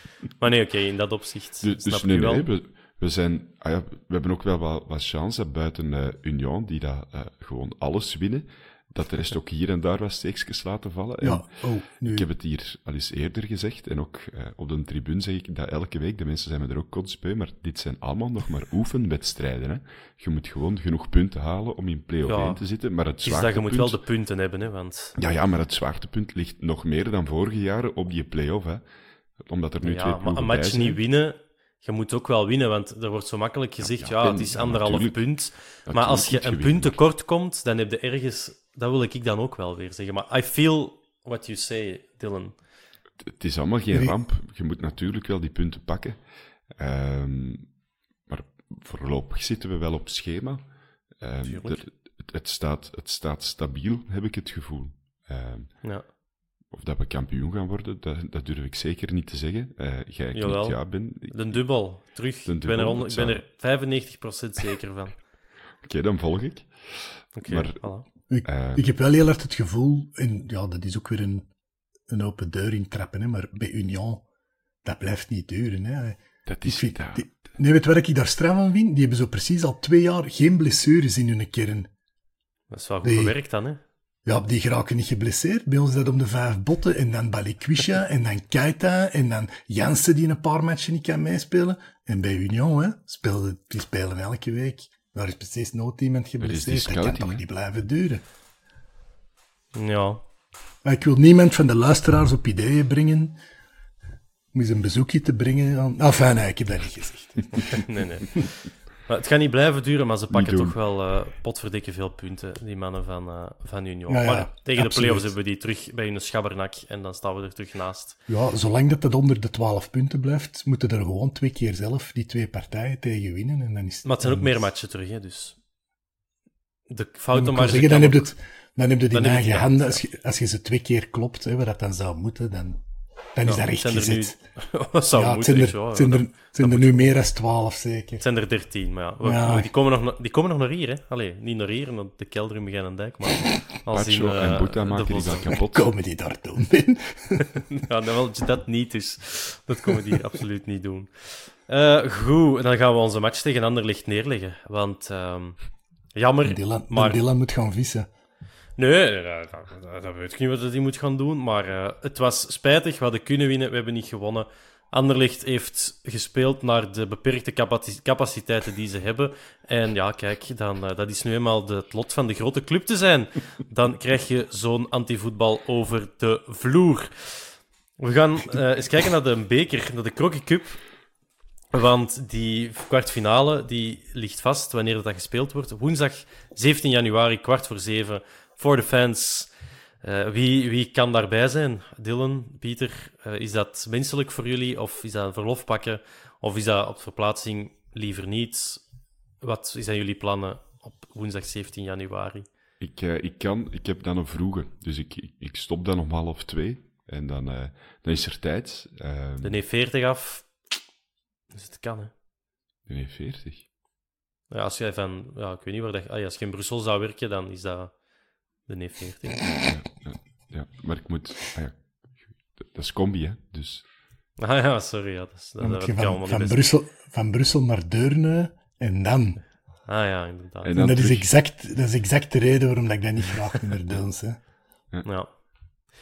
Maar nee, oké, in dat opzicht Dus, snap dus nee, u wel. nee, we, we, zijn, ah ja, we hebben ook wel wat, wat chance buiten eh, Union, die dat, eh, gewoon alles winnen. Dat de rest ook hier en daar wat steekjes laten vallen. En Ja, oh, nu... Ik heb het hier al eens eerder gezegd, en ook eh, op de tribune zeg ik dat elke week. De mensen zijn me er ook kotsbeu, maar dit zijn allemaal nog maar oefenwedstrijden. Hè. Je moet gewoon genoeg punten halen om in play-off Ja. 1 te zitten. Maar het Is dat je moet zwaartepunt... wel de punten hebben, hè, want... Ja, ja, maar het zwaartepunt ligt nog meer dan vorige jaren op die play-off. Hè. Omdat er nu twee Ja, maar ploegen een bij match zijn. niet winnen, je moet ook wel winnen, want er wordt zo makkelijk gezegd, ja, ja, het is anderhalf punt. Maar als je een punt tekort komt, dan heb je ergens... Dat wil ik dan ook wel weer zeggen. Maar I feel what you say, Dylan. Het is allemaal geen ramp. Je moet natuurlijk wel die punten pakken. Ehm, maar voorlopig zitten we wel op schema. Ehm, Tuurlijk. er- het, het, staat, het staat stabiel, heb ik het gevoel. Ehm, Ja. of dat we kampioen gaan worden, dat, dat durf ik zeker niet te zeggen. Eh jij knikt Jawel. ja, Ben. Oké, De dubbel, terug. De ik ben er, dubbel, onder- ik ben er 95% zeker van. dan volg ik. Oké, Maar- voilà. Ik, Eh. ik heb wel heel erg het gevoel, en ja, dat is ook weer een, een open deur intrappen, hè, maar bij Union, dat blijft niet duren. Hè. Dat Ik is... vind, ja, die, nee, weet je wat ik daar straf aan vind? Die hebben zo precies al twee jaar geen blessures in hun kern. Dat is wel goed gewerkt dan, hè? Ja, die geraken niet geblesseerd. Bij ons is dat om de vijf botten. En dan Balikwisha, en dan Keita, en dan Jansen die een paar matchen niet kan meespelen. En bij Union, hè, speelden, die spelen elke week. Daar is precies nooit iemand geblesseerd. Dat kan toch niet blijven duren? Ja. Maar ik wil niemand van de luisteraars op ideeën brengen om eens een bezoekje te brengen aan... Enfin, nee, ik heb dat niet gezegd. Nee, nee. Maar het gaat niet blijven duren, maar ze pakken toch wel eh potverdikke veel punten, die mannen van, eh, van Union. Ja, ja, maar tegen de play-offs hebben we die terug bij hun schabbernak en dan staan we er terug naast. Ja, zolang dat het onder de 12 punten blijft, moeten er gewoon twee keer zelf die twee partijen tegen winnen. En dan is, Maar het zijn ook dan meer matchen terug, hè, dus... De Dan, foutenmarge zeggen, dan, kan heb je het, dan heb je die Dan heb je eigen het handen. Als je, als je ze twee keer klopt, hè, waar dat dan zou moeten, dan... Dan is dat echt zijn er gezet. nu... dat zou ja, moeten, zijn er, het zijn er, zijn er nu meer dan 12 zeker. Het zijn er 13, maar ja. we- Ja. we- Die, komen nog, die komen nog naar hier, hè. Allee, niet naar hier, naar de kelder in Begijnendijk, maar... Als in, Pacho en eh, Boeta maken die dan kapot. Komen die daar doen? Ja, dan wil je dat niet, dus dat komen die absoluut niet doen. Eh, goed, dan gaan we onze match tegen Anderlecht neerleggen. Want, ehm, jammer, Dylan, maar... Dylan moet gaan vissen. Nee, dat, dat, weet ik niet wat hij moet gaan doen. Maar eh, het was spijtig. We hadden kunnen winnen, we hebben niet gewonnen. Anderlecht heeft gespeeld naar de beperkte capaci- capaciteiten die ze hebben. En ja, kijk, dan, eh, dat is nu eenmaal de- het lot van de grote club te zijn. Dan krijg je zo'n antivoetbal over de vloer. We gaan eh, eens kijken naar de beker, naar de Crocky Cup. Want die kwartfinale die ligt vast wanneer dat gespeeld wordt. Woensdag 17 januari, kwart voor zeven, voor de fans. Eh, wie, wie kan daarbij zijn? Dylan, Pieter, eh, is dat menselijk voor jullie? Of is dat een verlof pakken? Of is dat op verplaatsing liever niet? Wat zijn jullie plannen op woensdag 17 januari? Ik, eh, ik kan, ik heb dan een vroege, dus ik, ik, stop dan om half twee. En dan, dan is er tijd. Uh, De neef 40 af. Dus het kan, hè? nee, 40. Ja, als jij van... Ja, ik weet niet waar dat... Ah, ja, als je in Brussel zou werken, dan is dat de neef 40. Ja, ja, ja, maar ik moet... Ah ja, dat is combi, hè. Dus Ah ja, sorry. Ja, dat, is, dat, dat van. Brussel, van Brussel naar Deurne en dan. Ah ja, inderdaad. En dat, is exact, dat is exact de reden waarom dat ik dat niet graag meer doe. hè. Ja.